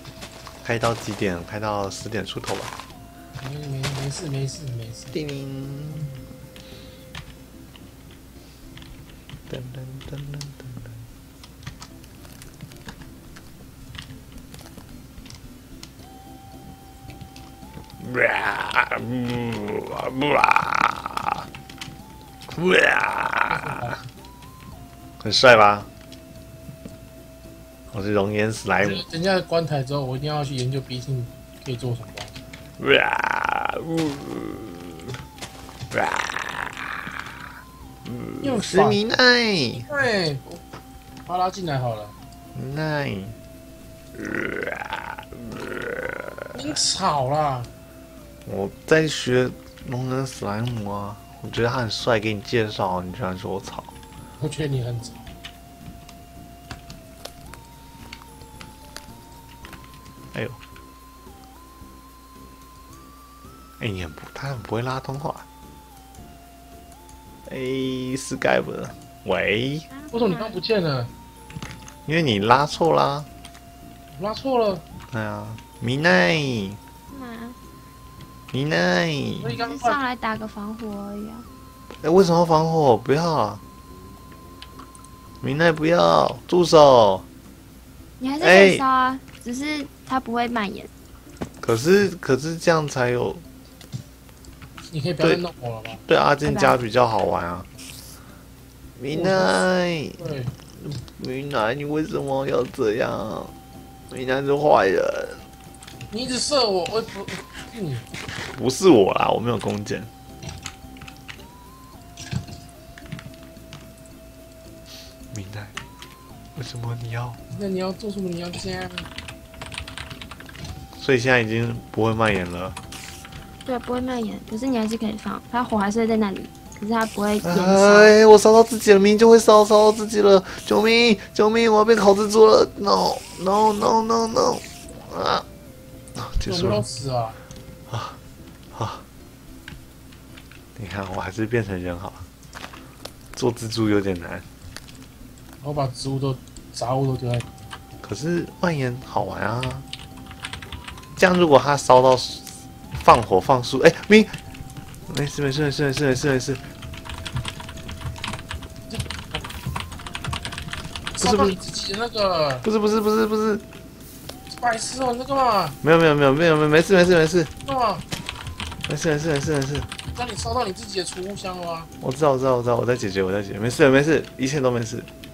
开到几点？开到十点出头吧。没没没事没事没事。叮铃。噔噔噔噔噔噔。哇呜哇哇！很帅吧？我是熔岩史莱姆。等一下关台之后，我一定要去研究 B 厅可以做什么。哇！呜哇！又烦是米奈，对，把他拉进来好了。米奈，你吵啦！我在学龙人史莱姆啊，我觉得他很帅，给你介绍，你居然说我吵。我觉得你很吵。哎呦，哎，你很不，他很不会拉通话。哎，Skype，喂，为什么你刚不见了？因为你拉错啦。拉错了。哎呀，米奈，干嘛？米奈，所以刚上来打个防火而已啊。哎，为什么要防火？不要啊！米奈，不要，住手！你还是可以烧啊，只是它不会蔓延。可是，可是这样才有你可以不要再弄我了吧？对阿健家比较好玩啊。米奈，对，米奈，你为什么要这样？米奈是坏人，你一直射我，我也不是你。不是我啦，我没有弓箭。米奈，为什么你要？那你要做什么？你要这样？所以现在已经不会蔓延了。对，不会蔓延，可是你还是可以放，它火还是会在那里，可是它不会延烧。哎，我烧到自己了，明明就会烧，烧到自己了！救命！救命！我要变烤蜘蛛了！No No No No No！啊！啊结有没有束了死啊？啊！你看，我还是变成人好了。做蜘蛛有点难，我把植物都杂物都丢在。可是蔓延好玩啊！这样如果他烧到放火放树，哎，明没事没事没事没事没事没事，是不是烧到你自己的那个不是不是不是不是，白痴哦，你在干嘛？没有没有没有没有没没事没事没事干嘛？没事没事没事没事。那你烧到你自己的储物箱了吗？我知道，我知道，我知道，我在解决，我在解决，没事，没事，一切都没事，